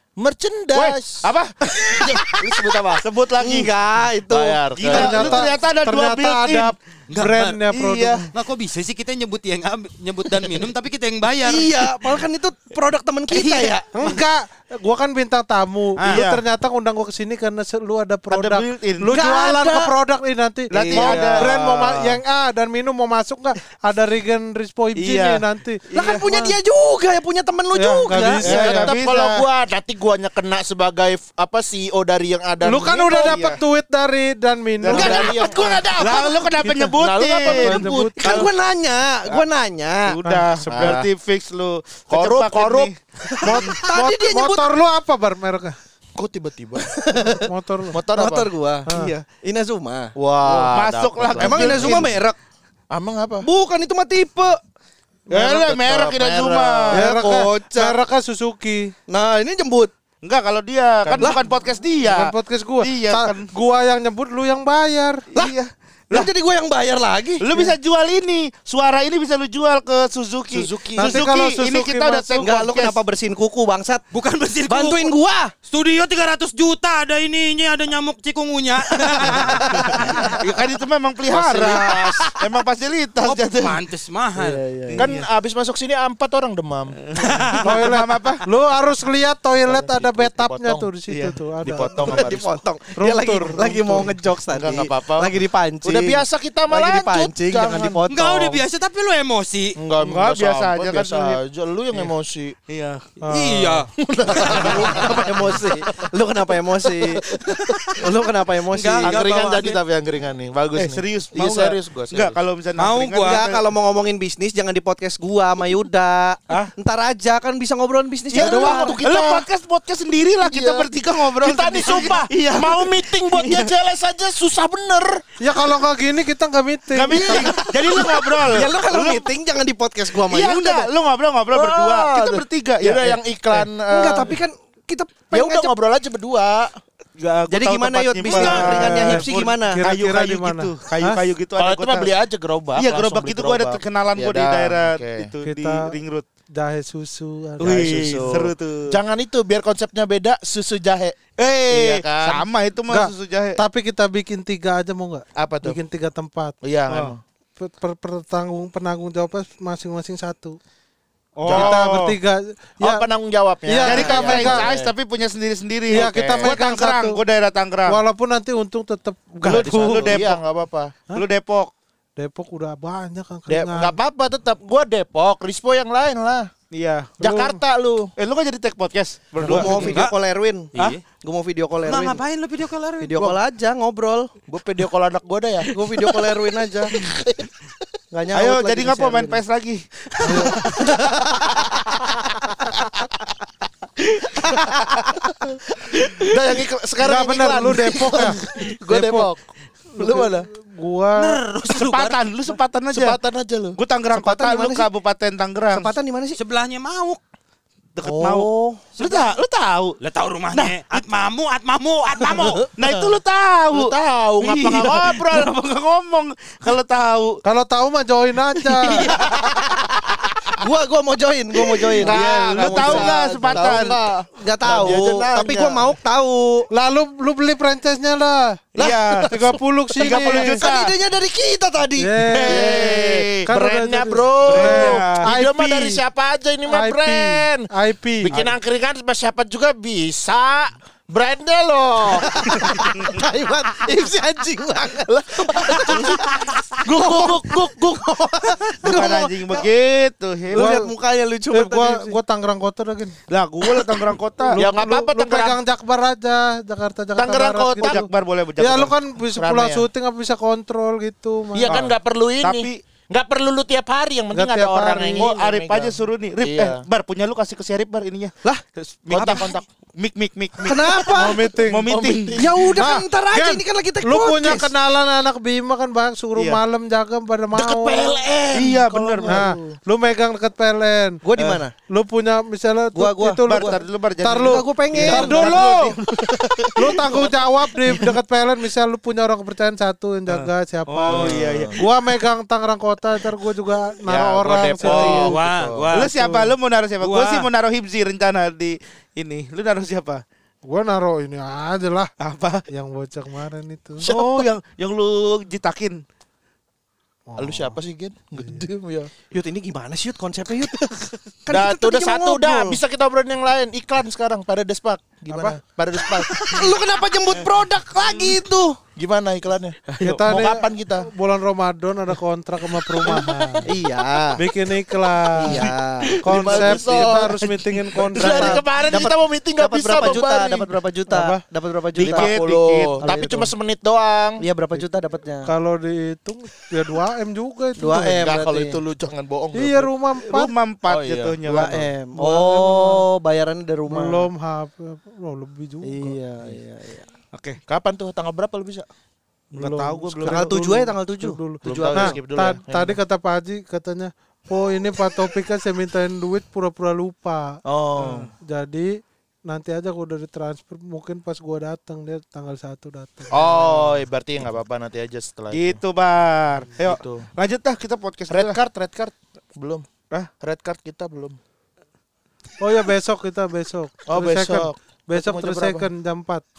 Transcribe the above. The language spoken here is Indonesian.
Woi, Merchandise. apa? Lu sebut apa? Sebut lagi. Enggak, itu. Bayar. Gila, ternyata, Ternyata- ternyata ada dua Ternyata built-in. ada Nggak, brandnya Bar. produk. Nah kok bisa sih kita nyebut yang ngambil- nyebut dan minum tapi kita yang bayar. Iya, padahal kan itu produk teman kita ya. Enggak, gua kan bintang tamu. Ah, lu iya. ternyata ngundang gua ke sini karena se- lu ada produk. built-in. Lu Nggak jualan ada. ke produk nih nanti. Nanti mau ada. brand mau ma- yang A dan minum mau masuk enggak? Ada Regen Rispo Ibji Iya. nih nanti. Lah kan punya dia juga, ya punya temen lu Ya, juga. nggak bisa. Ya, Iya, tetap bisa. kalau gua nanti guanya kena sebagai f- apa CEO dari yang ada. Lu kan ini udah dong. dapet tweet dari dan minum. Enggak Dari dapet, yang- gua enggak dapet. Lalu lu kenapa Gitu. Lalu apa nyebutin? Nyebutin. nyebut? Kan gua nanya, gua nanya. Udah, berarti fix Ah. lu. Korup, Kejebak korup. ini. Mot- Tadi dia nyebut- motor lu apa bar mereknya? Kok tiba-tiba? Motor lu. Motor apa? Motor gua. Iya, Inazuma. Wah, Oh, Masuk dapet lah. lagi. Emang Inazuma merek? Emang apa? Bukan itu mah tipe. Ya Merek lah, tetap, merek tidak merek. cuma. Mereknya, kocak. mereknya Suzuki. Nah, ini jembut. Enggak kalau dia kan bukan podcast Bukan dia. podcast gua. Iya, Ta- kan. Gua yang nyebut lu yang bayar. Lah, iya. Lah jadi gua yang bayar lagi. Lu bisa jual ini, suara ini bisa lu jual ke Suzuki. Suzuki. Nanti Suzuki, kalau ini Suzuki kita udah masuk- take Enggak, lu podcast. kenapa bersihin kuku bangsat? Bukan bersin kuku. Bantuin gua. Studio 300 juta ada ininya ada nyamuk cikungunya. Nah, Ya kan itu memang pelihara. Emang fasilitas Oh, jatuh. pantes mahal. Kan abis masuk sini empat orang demam. toilet apa? Lu harus lihat toilet ada bathtubnya dipotong. tuh di situ Iya. tuh ada. Dipotong sama Rizko. Dipotong. Dia lagi Runtur, lagi mau ngejokes tadi. Enggak, enggak apa-apa. Lagi dipancing. Udah biasa kita malah Lagi lanjut. dipancing, jangan, dipotong. Enggak udah biasa tapi lu emosi. Enggak, Enggak, biasa sampai, aja kan biasa lu- aja. Lu yang emosi. Iya. Iya. Lu kenapa emosi? Lu kenapa emosi? Lu kenapa emosi? Enggak, enggak. Angkeringan bawaannya. jadi tapi angkeringan nih. Bagus Eh nih. serius, Iya mau serius nggak? gua. Enggak serius. kalau misalnya Mau angkringan gua. kan- Enggak, kalau mau ngomongin bisnis jangan di podcast gua sama Yuda. Ntar aja kan bisa ngobrolin bisnis Ya, ya lu doang. waktu kita- Lu podcast podcast sendiri lah kita Iya. bertiga ngobrol. Kita nih sendiri. sumpah Iya. mau meeting buat dia jelas aja susah bener. Ya kalau nggak kalau gini kita nggak meeting. Gak meeting. Jadi lu ngobrol. Ya lu kalau meeting jangan di podcast gua sama ya Iya Yunda enggak, dong. lu ngobrol-ngobrol Oh, berdua. Kita aduh. bertiga. Ya Ya udah yang iklan Enggak, eh, tapi kan kita ya pengen udah ngajak- ngobrol aja berdua. Jadi gimana Yud? Bisnis ringannya hipsi gimana? Kira-kira Kayu-kayu di mana? gitu. Kayu-kayu gitu. Kalau ada itu gua mah tahu. beli aja gerobak. Iya langsung gerobak beli gitu gue ada gerobak. kenalan Ya gue di dah, daerah oke. itu di Kita- ring road. Jahe susu. ada. Wih, Wih, susu. seru tuh. Jangan itu biar konsepnya beda susu jahe. Iya Eh, kan? sama itu Nggak. mah susu jahe. Tapi kita bikin tiga aja mau nggak? Apa tuh? Bikin tiga tempat. Iya Oh. memang. Per, per- pertanggung penanggung jawabnya masing-masing satu. Oh. Kita bertiga. Oh penanggung jawabnya. Iya, Jadi Iya, kayak iya, iya. franchise tapi punya sendiri-sendiri. Iya, Oke. kita Gua megang Tangerang, satu. gue daerah Tangerang. Walaupun nanti untung tetap Lu- gaduh. lu Depok. Iya nggak apa-apa. Lu Depok. Depok udah banyak kan De- keringan. nggak apa-apa tetap. Gua Depok, Rispo yang lain lah. Iya. Jakarta lu. Eh lu kan jadi tag podcast Gua berdua. mau video Enggak. call Erwin. Iya. Hah? Gua mau video call Nah Erwin. ngapain lu video call Erwin? Video call aja ngobrol. Gue video call anak gue dah ya. Gua video call Erwin aja. Enggak nyaut Ayo lagi jadi nih ngapa si main Erwin. PS lagi? Udah yang iklan sekarang Nggak yang benar iklan. lu Depok ya. Gue Depok. Lu mana? Gua Sepatan, lu sepatan aja. Sepatan aja lu. Gue Tangerang Sepatan Kota, di lu mana sih? Kabupaten Tangerang. Tempatan di mana sih? Sebelahnya mau. Deket mau. Oh. Lu tahu, lu tahu. Lah tahu rumahnya. Atmamu, Atmamu, Atmamu. Nah itu lu tahu. Lu tahu Ngapa ngapa nggak ngapa? ngobrol, ngapa nggak ngomong? Kalau tahu. kalau tahu mah join aja. Gua gua mau join, gua mau join. Nggak, Iya, lu nggak tahu usah. nggak sepatan? Tahu nggak? Enggak tahu, Tadi aja nanya. tapi gua mau tahu. Lalu lu beli franchise-nya lah. Iya, 30 sini. 30 juta. Kan idenya dari kita tadi. Yeay. Kan udah Brandnya jadi- bro. Brandnya. Ide mah IP. dari siapa aja ini mah IP. brand. IP. Bikin angkringan sama siapa juga bisa. Brandnya loh. Taiwan, isi anjing banget. Guk guk guk guk. Bukan anjing begitu. Hil. Lu lihat mukanya lucu banget. Eh, gua tadi. gua Tangerang Kota lagi. Lah gue lah Tangerang Kota. Ya nggak apa-apa Lu Tangerang. pegang Jakbar aja, Jakarta Jakarta Tangerang Barat Kota. gitu. Jakbar boleh Ya Jakbar. lu kan bisa Rame pulang ya. syuting apa bisa kontrol gitu. Mas. Iya kan nggak perlu ini. Tapi- nggak perlu lu tiap hari yang penting Nggak ada tiap orang hari. yang Oh ini, Arif yang aja megang. suruh nih. Rip, Iya. eh, Bar punya lu kasih ke si Arif Bar ininya. Lah, kontak kontak. Mik mik mik mik. kenapa? mau meeting. Mau meeting. Ya udah kan Ah, ntar aja Gen, ini kan lagi tag Lu punya podcast. kenalan anak Bima kan banyak suruh Iya. malam jaga pada mau. Deket PLN. Iya bener. Nah, lu megang deket PLN. Eh, Gua di mana? Lu punya misalnya Gua- gua. itu lu Bar, tar dulu bar. Tar jadi- lu. Enggak, gua pengen. Ntar dulu. lu tanggung jawab di dekat PLN misal lu punya orang kepercayaan satu yang jaga siapa. Oh iya iya. Gua megang Tangerang Kota, ntar gua juga naruh gua orang. iya. Depok. situ. Oh, Gua, gitu. gua. Lu siapa? Lu mau naruh siapa? Gua. Gue sih mau naruh Hibzi rencana di ini. Lu naruh siapa? Gua naruh ini aja lah Apa? yang bocah kemarin itu. Oh yang yang lu jitakin. Lu siapa sih Gen? Gede ya. Yud ini gimana sih Yud konsepnya Yud? kan Dah, tuh tadi udah mau satu dah, ngobrol. bisa kita obrolin yang lain. Iklan sekarang pada Despak. Gimana? Pada Despak. Lu kenapa jemput produk lagi itu? Gimana iklannya? Kita Mau nih- kapan kita? Bulan Ramadan ada kontrak sama perumahan. Iya. Bikin iklan. Iya. Konsep Lima besok. kita harus meetingin Dari kontrak. kemarin Dapat- kita mau meeting nggak dapat bisa berapa Bang juta? Bari. Dapat berapa juta? Dapat berapa juta? Dikit, dikit. 10. Tapi cuma semenit doang. gitu. Iya berapa juta dapatnya? Kalau dihitung ya 2 m juga itu. 2M Enggak kalau berarti. itu lu jangan bohong. Iya rumah 4 Rumah empat Oh, iya. jatuhnya. 2M. Oh, bayarannya dari rumah. belum HP, oh, lebih juga. Iya, iya, iya. Oke. Kapan tuh? Tanggal berapa lu bisa? Nggak Belum. tahu gue belum. Tanggal Dulu, 7 aja dulu, tanggal 7. dulu. 7 Belum tahu. April. Nah, skip dulu ta- ya. Ya. tadi kata Pak Haji katanya, "Po ini Pak Topik kan saya mintain duit pura-pura lupa." Hmm. Oh. Jadi nanti aja gua udah ditransfer, mungkin pas gua datang dia tanggal 1 datang. Oh, iya, berarti nggak apa-apa nanti aja setelah itu. Gitu bar. Ayo. Gitu. Lanjut dah kita podcast Red dulu lah. card, red card belum. Hah? Red card kita belum. Oh ya besok kita besok. Oh, Three second. besok. Ketemu jam Besok terus berapa? second jam 4.